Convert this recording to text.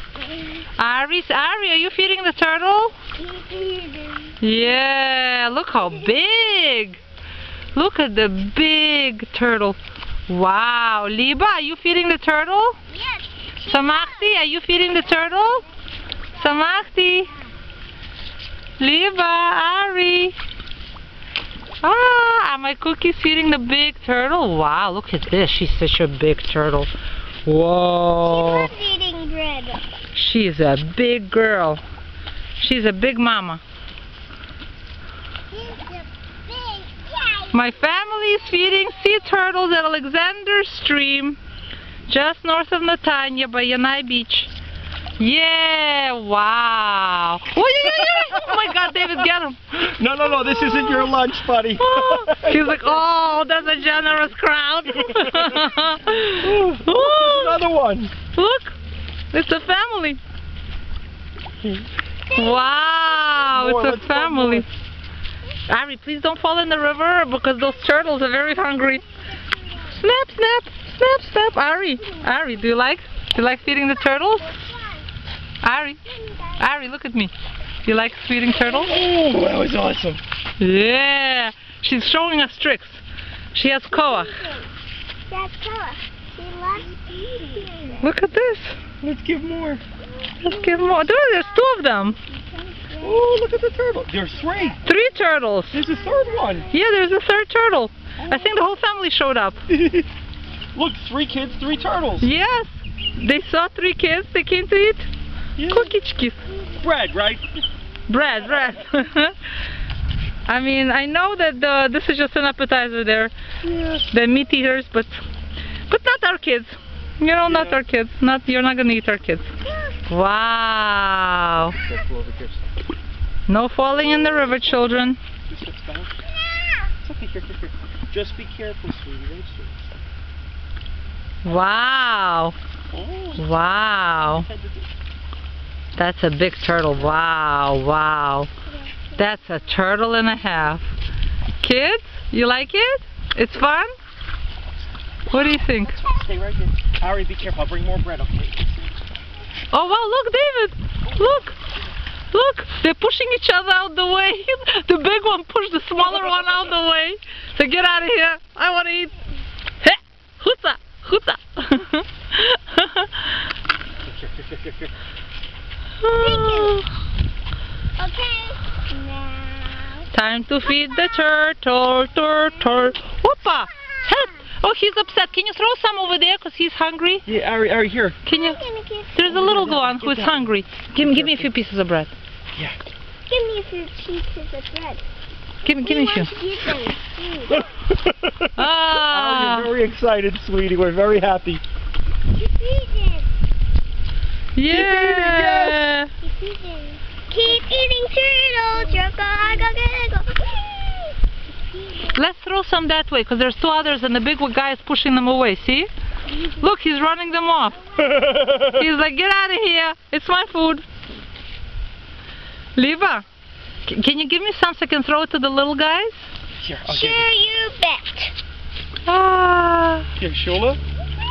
Ari, Ari, are you feeding the turtle? Yeah, look how big. Look at the big turtle. Wow. Liba, are you feeding the turtle? Yes. Samachti, are you feeding the turtle? Samachti. Liba, Ari. Ah, are my cookies feeding the big turtle? Wow, look at this. She's such a big turtle. Whoa. She was eating bread. She's a big girl. She's a big mama. She's a big. My family is feeding sea turtles at Alexander Stream, just north of Netanya by Yanai Beach. Yeah, wow. Oh, oh my god, David, get him. No, no, no, this isn't your lunch, buddy. Oh, He's like, oh, that's a generous crowd. Ooh, Another one. Look, it's a family. Wow, More, it's a family. Ari, please don't fall in the river because those turtles are very hungry. Snap, snap, snap, snap. Ari, Ari, do you like? Do you like feeding the turtles? Ari, Ari, look at me. You like feeding turtles? Oh, that was awesome. Yeah, she's showing us tricks. She has koach. That's her. She loves eating. Look at this. Let's give more. Let's give more. There, there's two of them. Oh, look at the turtle. There's three. Three turtles. There's a third one. Yeah, there's a third turtle. I think the whole family showed up. look, three kids, three turtles. Yes. They saw three kids. They came to eat Yeah. cookies. Bread, right? Bread, bread. I mean, I know that uh, this is just an appetizer there. Yeah. The meat eaters, but but not our kids. You know, not our kids. Not you're not gonna eat our kids. Wow. Careful over here. No falling in the river, children. Just be careful, sweetie. Wow. Oh. Wow. That's a big turtle. Wow, wow. That's a turtle and a half. Kids, you like it? It's fun? What do you think? Stay right here. Ari, be careful. I'll bring more bread, okay? Oh, wow, look, David. Look. Look, they're pushing each other out the way. The big one pushed the smaller one out the way. So get out of here. I want to eat. Heh, Huta, huta. Here, here, here, here, here. Okay. Now. Time to feed the turtle, turtle. Whoopa! Help! Oh, he's upset. Can you throw some over there because he's hungry? Yeah, Ari, Ari, here. Can you? I'm gonna give, There's a little one who is hungry. Give me, give me a few pieces of bread. Yeah. give me a few pieces of bread. Give me, give me a few. want to give. Ah, Ari, you're very excited, sweetie. We're very happy. Keep eating. yeah. Keep eating. Keep eating turtles. You're gonna go, go, go. Let's throw some that way because there's two others and the big guy is pushing them away. See? Look, he's running them off. He's like, get out of here. It's my food. Liva, can you give me some so I can throw it to the little guys? here, I'll Sure, you. you bet. Ah. Here, Shula.